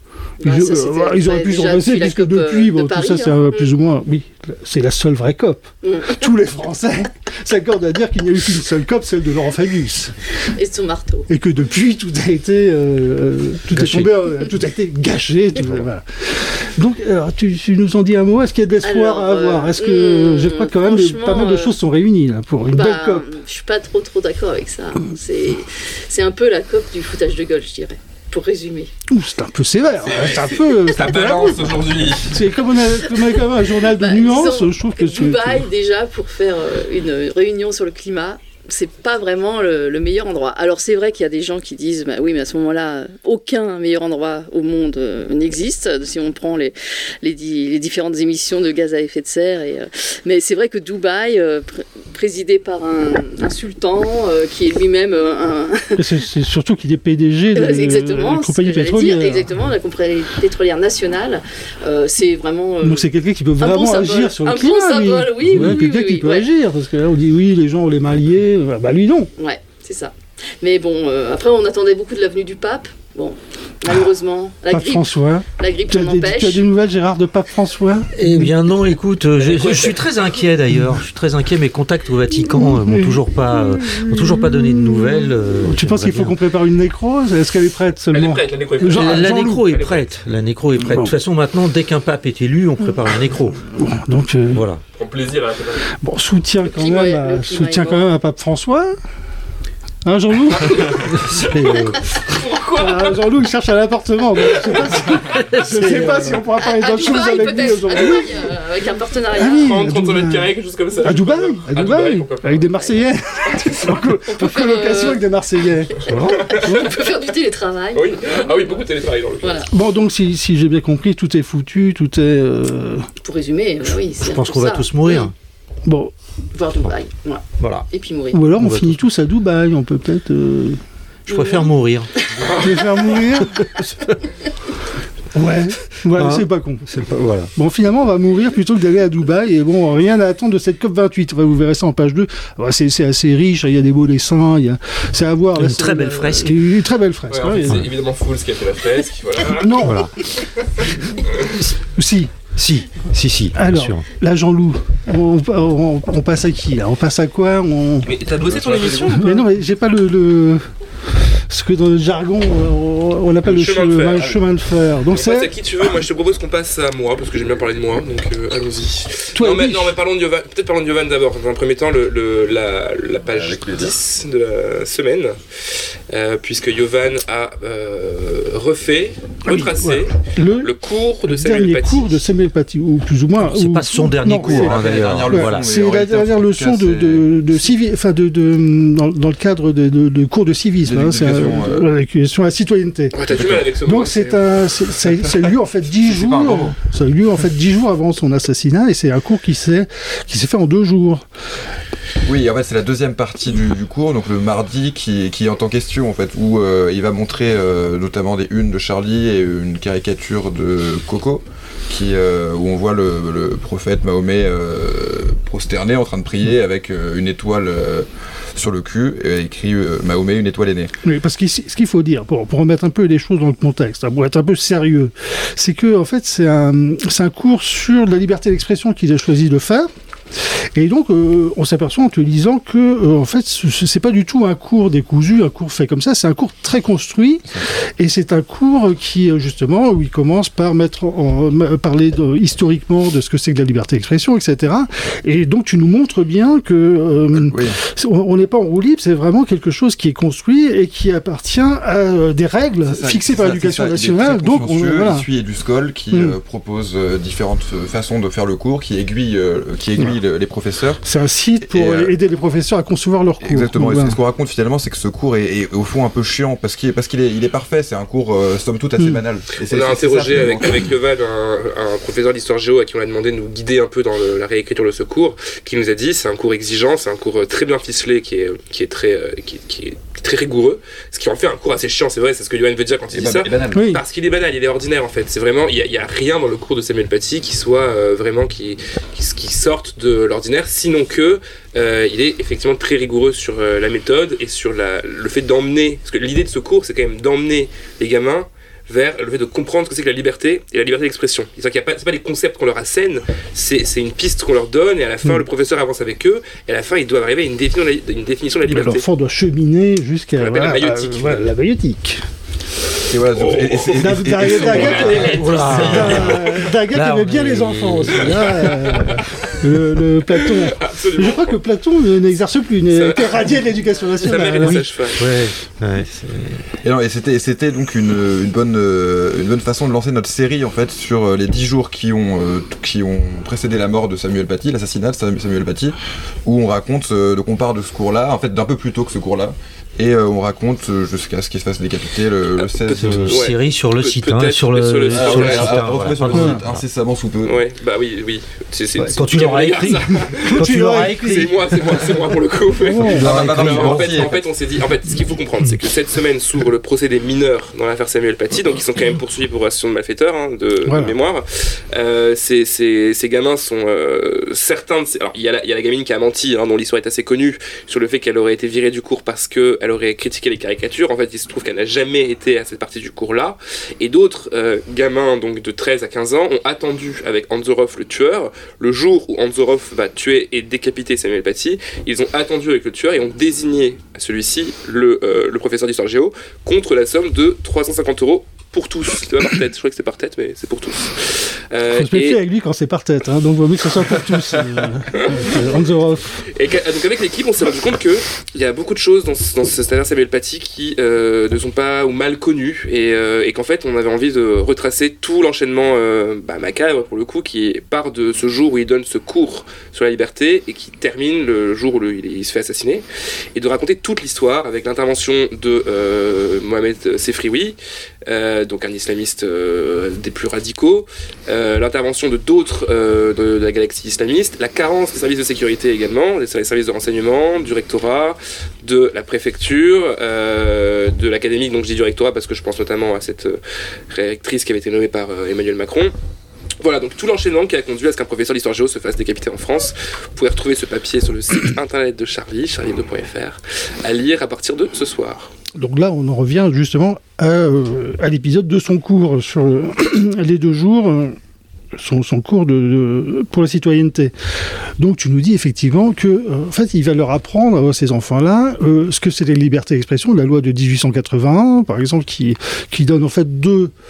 Bah, ils, ça, euh, ils auraient pu se déjà repasser, depuis la puisque euh, depuis, de bon, tout Paris, ça, c'est hein. plus ou moins, oui, c'est la seule vraie COP. Mm. Tous les Français s'accordent à dire qu'il n'y a eu qu'une seule COP, celle de Laurent Fabius Et son marteau. et que depuis tout a été euh, tout Gâché. est tombé, tout a été gâché. tout- voilà. Donc, alors, tu, tu nous en dis un mot. Est-ce qu'il y a de l'espoir à avoir? Est-ce que hmm, je crois quand même pas mal de euh, choses sont réunies là pour une Bah, belle COP je suis pas trop trop d'accord avec ça. C'est c'est un peu la COP du foutage de gueule, je dirais. Pour résumer. C'est un peu sévère. hein, C'est un peu. c'est Ça un balance aujourd'hui. C'est comme on a, comme on a quand même un journal de Bah, nuances. disons, Je trouve que c'est. Dubaï, déjà, pour faire euh, une réunion sur le climat, c'est pas vraiment le, le meilleur endroit. Alors, c'est vrai qu'il y a des gens qui disent, bah oui, mais à ce moment-là, aucun meilleur endroit au monde euh, n'existe, si on prend les, les, les différentes émissions de gaz à effet de serre. Et, euh, mais c'est vrai que Dubaï, euh, pr- présidé par un, un sultan, euh, qui est lui-même euh, un, C'est surtout qu'il est PDG de Euh, exactement, la compagnie pétrolière. dire, exactement, la compagnie pétrolière nationale, c'est vraiment. Donc c'est quelqu'un qui peut bon vraiment symbole. agir sur le Un bon climat. lui. symbole, oui, oui, Ouais, oui, Quelqu'un oui, qui oui, peut ouais. agir. Parce que là, on dit oui, les gens ont les mains liées. Bah lui, non. Ouais, c'est ça. Mais bon, euh, après, on attendait beaucoup de l'avenue du pape. Bon, malheureusement, la Pape grippe, François. la grippe Tu as, des, tu as des nouvelles, Gérard, de Pape François? Eh bien non, écoute, euh, je, je suis très inquiet d'ailleurs. Je suis très inquiet. Mes contacts au Vatican euh, m'ont toujours pas, euh, m'ont toujours pas donné de nouvelles. euh, Tu penses qu'il faut qu'on prépare une nécrose? Est-ce qu'elle est prête Elle est seulement prête, la nécro est prête. La nécro est Elle prête. La nécro est prête. Bon. De toute façon, maintenant, dès qu'un pape est élu, on prépare la nécro. Bon, donc, Voilà. Plaisir à bon, soutien quand même, est- à, soutien quand même à Pape François. Hein, Jean-Loup C'est, euh, Ah, Jean-Loup, il cherche un appartement. donc je sais pas si, je sais pas si on pourra parler À d'autre chose Dubaï, avec lui peut-être. À aujourd'hui. Dubaï, euh, avec un partenariat. Ah oui. 30, 35 Dubaï. mètres carrés, quelque chose comme ça. À Dubaï, à Dubaï, pourquoi pas. avec des Marseillais. en co- en faire, colocation euh, avec des Marseillais. On peut faire du télétravail. Oui. Ah oui, beaucoup de télétravail dans le Voilà. Bon, donc si, si j'ai bien compris, tout est foutu, tout est... euh, Pour résumer, euh, oui, c'est je pense qu'on va tous mourir. Bon, Voir Dubaï. Voilà. Voilà. Et puis mourir. ou alors On on va finit tous à Dubaï, on peut peut-être... euh, Je préfère mourir. les faire mourir Ouais, ouais Hein c'est pas con. C'est pas voilà. Bon, finalement, on va mourir plutôt que d'aller à Dubaï. Et bon, rien à attendre de cette COP28. Ouais, vous verrez ça en page 2. Ouais, c'est, assez riche. Il y a des beaux dessins. Il y a... C'est à voir. Une Là, très belle fresque. Une très belle fresque. Ouais, en ouais. fait, c'est évidemment Fools qui a fait la fresque. Voilà. Non, Voilà. si. Si, si, si. bien Alors, sûr. là, Jean-Loup, on, on- on passe à qui là? On passe à quoi? On... Mais t'as bossé sur l'émission Mais non, mais j'ai pas le, le- ce que dans le jargon on, on appelle Le le, chemin de fer. le chemin de fer. On Donc passe à c'est qui tu veux, moi je te propose qu'on passe à moi, parce que j'aime bien parler de moi, donc euh, allons-y. Toi, non, mais, non, mais parlons de Yovan, peut-être parlons de Yovan d'abord. Dans un premier temps, le, le- la, la page Avec plaisir. 10 de la semaine, euh, puisque Yovan a euh, refait, oui, retracé le, le cours de Samuel dernier Paty. cours de Samuel Paty, ou plus ou moins. C'est pas son dernier non, cours, c'est- hein, d'ailleurs. Voilà. C'est la dernière leçon de, c'est- de, de civi- enfin de, de- dans, dans le cadre de, de- de cours de civisme, De hein, c'est euh. à la citoyenneté. Ouais, du mal avec ce mot. Donc c'est un, c'est- ça, a eu lieu en fait dix jours. gros mot. Ça a eu lieu en fait dix jours avant son assassinat et c'est un cours qui s'est qui s'est fait en deux jours. Oui, en fait, c'est la deuxième partie du, du cours, donc le mardi, qui, qui est en question, en fait, où euh, il va montrer euh, notamment des unes de Charlie et une caricature de Coco, qui, euh, où on voit le, le prophète Mahomet prosterné en train de prier avec euh, une étoile sur le cul, et écrit Mahomet, une étoile aînée. Oui, parce que ce qu'il faut dire, pour, pour remettre un peu les choses dans le contexte, hein, pour être un peu sérieux, c'est que en fait c'est un, c'est un cours sur la liberté d'expression qu'il a choisi de faire. Et donc, euh, on s'aperçoit en te lisant que, euh, en fait, ce ce- c'est pas du tout un cours décousu, un cours fait comme ça, c'est un cours très construit, et c'est un cours qui, euh, justement, où il commence par mettre en, ma- parler de- historiquement de ce que c'est que la liberté d'expression, etc. Et donc, tu nous montres bien que euh, Oui, on n'est pas en roue libre, c'est vraiment quelque chose qui est construit et qui appartient à des règles ça, fixées par l'éducation nationale. Donc, on, voilà. Il suit Eduscol qui Mm. propose différentes façons de faire le cours, qui aiguille, qui aiguille le- les professeurs. c'est un site pour Et, euh, aider les professeurs à concevoir leurs cours. Exactement. Donc, Et voilà. ce qu'on raconte finalement, c'est que ce cours est, est au fond un peu chiant parce qu'il est, parce qu'il est, il est parfait. C'est un cours euh, somme toute assez Mm. banal. Et On a interrogé ça, avec, avec Yovan un, un professeur d'histoire géo à qui on a demandé de nous guider un peu dans le- la réécriture de ce cours, qui nous a dit c'est un cours exigeant, c'est un cours euh, très bien ficelé, qui est, qui est, très, euh, qui, qui est très rigoureux, ce qui en fait un cours assez chiant, c'est vrai, c'est ce que Yovan veut dire quand il dit ba- ça. Oui. Parce qu'il est banal, il est ordinaire en fait. C'est vraiment, il n'y a, rien dans le cours de Samuel Paty qui soit euh, vraiment qui, qui, qui sorte de l'ordinaire, sinon que euh, il est effectivement très rigoureux sur euh, la méthode et sur la, le fait d'emmener. Parce que l'idée de ce cours, c'est quand même d'emmener les gamins vers le fait de comprendre ce que c'est que la liberté et la liberté d'expression. C'est-à-dire qu'il y a pas, c'est pas des concepts qu'on leur assène, c'est, c'est une piste qu'on leur donne et à la fin Mm. le professeur avance avec eux et à la fin ils doivent arriver à une définition de la, une définition de la liberté. L'enfant doit cheminer jusqu'à la maïotique. euh, voilà, la maïotique. Et voilà, donc- et- et c'est- Daguet Voilà. Aimait on bien les enfants aussi. Là, euh, le, le Platon. Absolument. Je crois que Platon n'exerce plus, il Ça- a été radié de l'éducation Ça mérite nationale. Oui. Ouais, ouais, Et non, et c'était, c'était donc une, une bonne, euh, une bonne façon de lancer notre série en fait sur euh, les dix jours qui ont, euh, qui ont précédé la mort de Samuel Paty, l'assassinat de Sam- Samuel Paty, où on raconte, euh, donc on part de ce cours-là, en fait d'un peu plus tôt que ce cours-là, et euh, on raconte euh, jusqu'à ce qu'il se fasse décapiter le, le Ah, 16. peut-être, euh, ouais. série sur le site, hein, sur le, sur le- sur ah, le ouais, site. voilà, sur incessamment sous peu. Ouais, bah oui, oui. Ouais, Quand tu l'auras écrit, quand tu l'auras écrit, C'est moi, c'est moi, c'est moi pour le coup. Ah, en, fait, en fait, on s'est dit, en fait, ce qu'il faut comprendre, c'est que cette semaine s'ouvre le procès des mineurs dans l'affaire Samuel Paty, donc ils sont quand même poursuivis pour association de malfaiteurs, hein, de, mémoire. Euh, ces, ces, ces gamins sont euh, certains. De ces... Alors, il y, a la- gamine qui a menti, hein, dont l'histoire est assez connue, sur le fait qu'elle aurait été virée du cours parce qu'elle aurait critiqué les caricatures. En fait, il se trouve qu'elle n'a jamais été à cette partie du cours-là. Et d'autres euh, gamins, donc de 13 à 15 ans, ont attendu avec Anzorov le tueur. Le jour où Anzorov va tuer et décapiter Samuel Paty, ils ont attendu avec le tueur et ont désigné à celui-ci le, euh, le professeur d'histoire géo contre la somme de 350 euros pour tous. C'est pas par tête, je crois que c'est par tête, mais c'est pour tous. Euh, Faut se méfier et, avec lui quand c'est par tête, hein, donc vaut mieux que ce soit pour tous. euh, euh, on the off. et donc avec l'équipe, on s'est rendu compte que il y a beaucoup de choses dans, ce- dans ce c'est-à-dire Samuel Paty qui euh, ne sont pas ou mal connues et, et qu'en fait on avait envie de retracer tout l'enchaînement bah, macabre pour le coup qui part de ce jour où il donne ce cours sur la liberté et qui termine le jour où le- il, il se fait assassiner et de raconter toute l'histoire avec l'intervention de Mohamed Sefrioui euh, donc un islamiste euh, des plus radicaux, euh, l'intervention de d'autres de, la galaxie islamiste, la carence des services de sécurité également, des ser- services de renseignement, du rectorat, de la préfecture, de l'académique, donc je dis du rectorat parce que je pense notamment à cette réactrice qui avait été nommée par Emmanuel Macron. Voilà, donc tout l'enchaînement qui a conduit à ce qu'un professeur d'histoire géo se fasse décapiter en France. Vous pouvez retrouver ce papier sur le site internet de Charlie, charlie2.fr, à lire à partir de ce soir. Donc là, on en revient justement à, euh, l'épisode de son cours sur le- les deux jours, euh, son, son cours de, de- pour la citoyenneté. Donc tu nous dis effectivement que, euh, en fait, il va leur apprendre à ces enfants-là euh, ce que c'est la liberté d'expression, la loi de 1881, par exemple, qui, qui donne en fait deux,